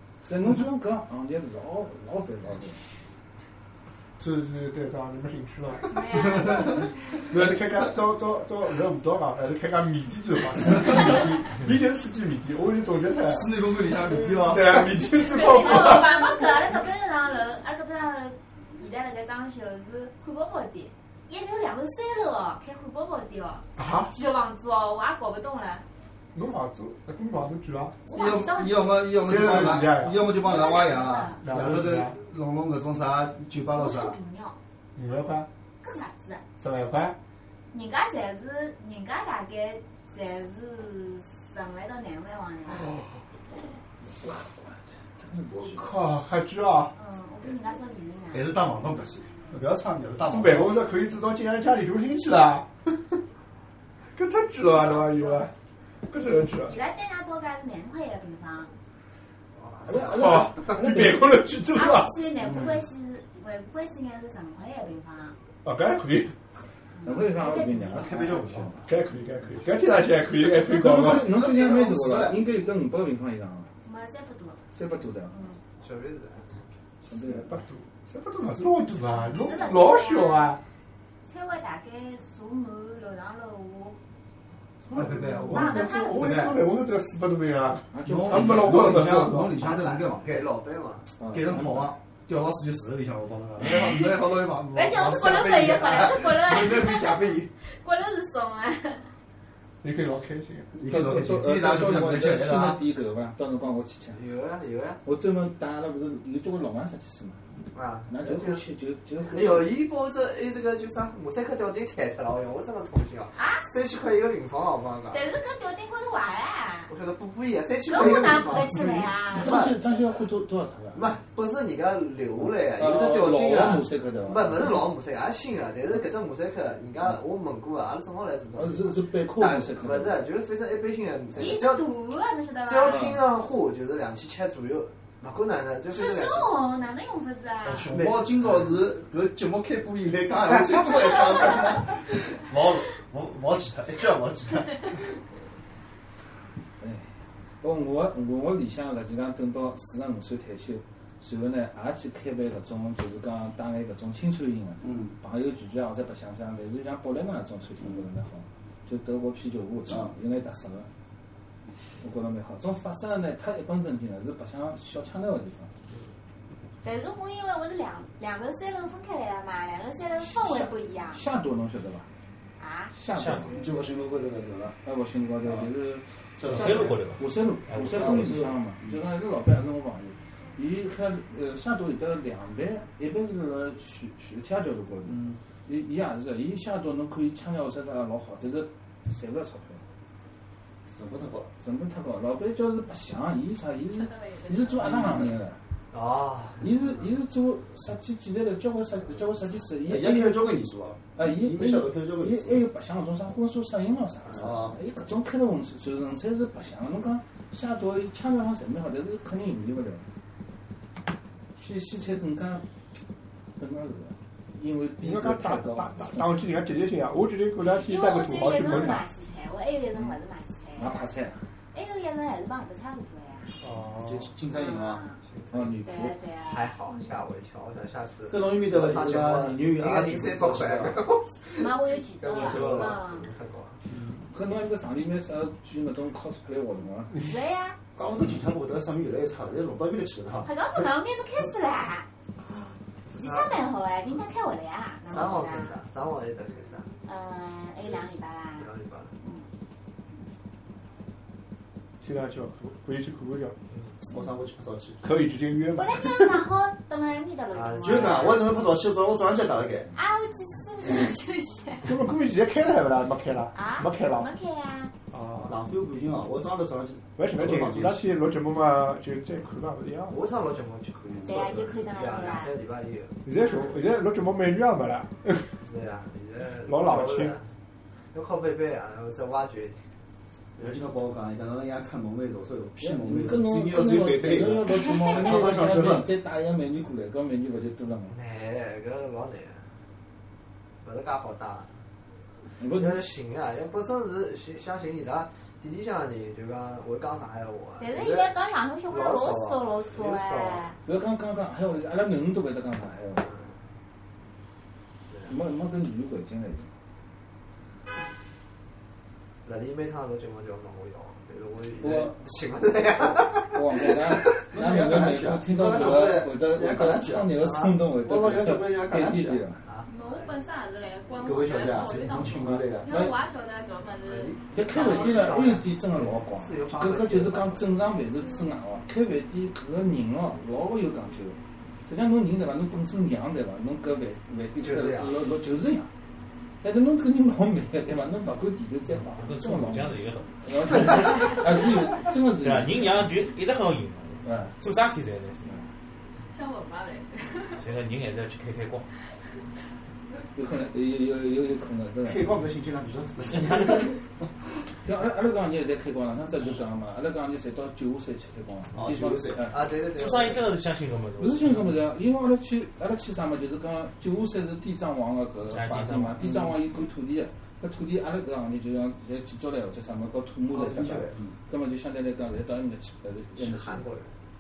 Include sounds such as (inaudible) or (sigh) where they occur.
但侬讲搿行业老老烦老烦。这是对上你们兴趣了。哎对呀，不要开家招招招，不要舞蹈嘛，还是开家米店最好。米店是几米店？我已经总结出来了。室内公馆里向面店哦。对啊，米店最靠谱。我爸爸搿阿拉搿边上楼，阿拉搿边上楼现在辣盖装修是汉堡包店，一楼、两楼、三楼哦，开汉堡包店哦，啊？几个房子哦，我也搞勿懂了。侬房租，侬房租贵伐？伊要伊要么呃伊要么就帮人，伊要么就帮人家挖洋啊，然后头弄弄搿种啥酒吧我咯说啥。平哦，五万块，搿啥子啊？十万块，人家侪是，人家大概侪是十万到廿万往里哦向。靠，还贵啊！嗯，我跟人家说年龄还啊，是当房东合算，不要创业了，当住房办东。公室可以住到竟然家里中心去了，搿太值了啊，老板有啊，搿是很值了。伊拉单价报价是廿块一个平方，好，啊你办公楼去住阿啊拉，去内部关系是外部关系应该是十五块一个平方。啊，搿还可以，哪会有啥我跟你讲？开玩笑不行，搿还可以，搿还可以，搿听上去还可以，还可以搞搞。侬侬最近蛮大个了，应该有得五百平方以上，没三百多，三百多的。嗯，小妹子，相对三百多，三百多勿是老大啊，老老老小啊。餐会大概坐满楼上楼不不不，我我啊我一做办公室得四百多平啊，啊，就侬啊侬侬里向侬里向只能盖房给间，老板嘛，盖成跑啊，哎吊老师就死了里向，我帮侬讲， (laughs) 还好老有哎房子 (laughs) 而且我是觉得可以，后来是觉得那边加倍，觉得是松啊。你可以老开心。你到到到到辰光吃那点搿伐？到辰光我去吃。有啊有啊。我专门带阿拉勿是有交关老外出去吃嘛？啊，那就过去就就。哎哟，伊把我这哎这个叫啥马赛克吊顶踩脱了，哎哟，我真的痛心哦！啊，三千块一个平方，好啊吗？但是搿吊顶高头坏哎，我晓得补补伊啊，三千搿块一我个哪平补得方。起来啊？张学张学要花多多少唔钞是，本身人家留下来啊啊，有只吊顶老啊，马不赛克的啊不是老马赛克，也新啊。但是搿只马赛克，人家我问过啊，阿拉正好来做啊是是半扣马赛克不是，啊就是反正一般性的马赛克，伊只大要啊，侬晓得只要啊伐？拼啊上货就是两千七左右，勿过哪能就反是正两小千。红哪能用法子哎啊？熊猫今朝是搿节目开播以来，刚还最多一趟 (laughs) 的，毛毛毛几趟，一句也毛几趟。哎，我我我理想辣就讲等到四十五岁退休，随后呢也去开办搿种就是讲带眼搿种青餐厅啊，嗯，朋友聚聚啊或者白相相，类似像宝来嘛搿种餐厅，我觉着蛮好，就德国啤酒屋搿种有眼特色个，我觉着蛮好。种法式个呢太一本正经了，是白相小腔调个地方。但是我因为我是两两楼三楼分开来了嘛，两楼三楼氛围不一样夏多侬晓得伐？啊。夏多，就我新闻高头搿个了。哎，我寻高头就是五三路高头伐五三路，五三路里向嘛，就讲一个老板也是我朋友，伊开呃夏多有得两爿，一爿是辣徐徐天桥头高头，伊伊也是，伊夏多侬看伊腔调啥啥也老好，但是赚勿了钞票，成本太高。成本太高。老板叫是白相，伊啥？伊是伊是做阿拉行业个。哦，伊是伊是做设计建材的，交关设交关设计师，伊伊开了交关年数啊。啊，伊伊没晓得开了交关伊年数。还有白相搿种啥婚纱摄影咯啥个啊伊搿种开头混就是纯粹是白相的。侬讲虾多伊腔调上侪蛮好，但是肯定盈利勿了。西西餐更加更加是个，因为你比要较讲太打高。打打打上去人家姐姐心啊！我觉得过两天因带为个我土只有豪一去啊层捧买场。西餐，我还有一层勿是买西买餐，快餐还有一层还是帮搿只差勿多呀。哦就金山银啊。哦，女仆对啊对啊。还好，吓我一跳，我想下次。搿侬有面搭个就是讲牛应啊，该你最高百，妈，我有举重 (laughs) 举啊重了，嗯，太高了。搿侬一个上里面啥举搿种 cosplay 活动啊？是呀，讲我都前趟过，但生意越来越差了，现在弄到埃面搭去了哈。他讲不 (laughs) 讲，面都开始啊啦。其实蛮好哎，人家开回来啊，哪三能号回开事始啊？，三号也得开始，嗯，还有两个礼拜啦。两个礼拜了。去哪去？回去去看看去。我上回去拍照去。啊可以直接约本嘛？来今朝正好嗯等了埃面搭了，就讲，我准备拍照去，我我早上起打了盖。啊，我去私里休息那么估计现在开了还不啦？没开啦啊，？没开没啦。开呀。啊，浪费我感情啊！我早上头早上去。不要紧，不要紧，过两天录节目嘛，啊就再看嘛，不一样。我上老节目去看，对啊就可以当然两了两三个礼拜以后，现在是，现在录节目每月也没啦。对啊，现在老老去要靠贝贝啊，然后再挖掘。然后今朝帮我讲，伊讲侬人家看萌妹子，我说有屁萌妹你子跟，侬今跟年要侬追贝贝搿侬要了。老节目，刚侬刚上手了再带一个美女过来，搿美女勿就多了嘛？难，搿老难，勿是介好打。勿要寻啊，要本身是寻想寻伊拉店里向的人，就讲会讲上海话啊。但是现在讲上海小姑娘老少老少哎，不要讲讲讲，还有阿拉囡恩都会得讲上海话，没没跟语言环境了已经。辣里每趟录节目就要问我要，但是我现在我寻勿着呀。我我那那每个每个听到这个，会得会得少年的冲动，会得点滴滴了。侬本身也是来光各位小姐啊，因请为侬请过来哎个。我也晓得搿物事。一开饭嗯店呢，还有点真的老广，搿个就是讲正常饭头之外哦，开饭店搿个人哦，老有讲究。就讲侬人对伐？侬本身洋对伐？侬搿饭饭店老老就是洋。但是侬肯定老美对伐？侬勿管地头再好，跟真中老国讲是一个道理， (laughs) 啊 (laughs) 是有，真的是对有伐？。人娘就一直很好用，嗯，做啥体侪来塞。像我妈来着，现在人还是要去开开光，有可能，有有有有可能，真的。开光搿信息量比较大。 (laughs) 像阿拉阿拉讲人侪开光了，上次就讲嘛，阿拉讲人侪到九华山去开光了。哦九华山哎啊，对对对。做生意真的是相信搿么不是就是搿么子，啊因为阿拉去阿拉去啥嘛，就是讲九华山是地藏王个啊搿个哎法地地藏嘛王，地藏王伊管土地个，啊搿土地阿拉搿行业就像来建筑来或者啥么搞土木来啥搞土木么来嗯，葛么就相对来讲，侪到埃面搭去，呃，埃面是搭去韩国人，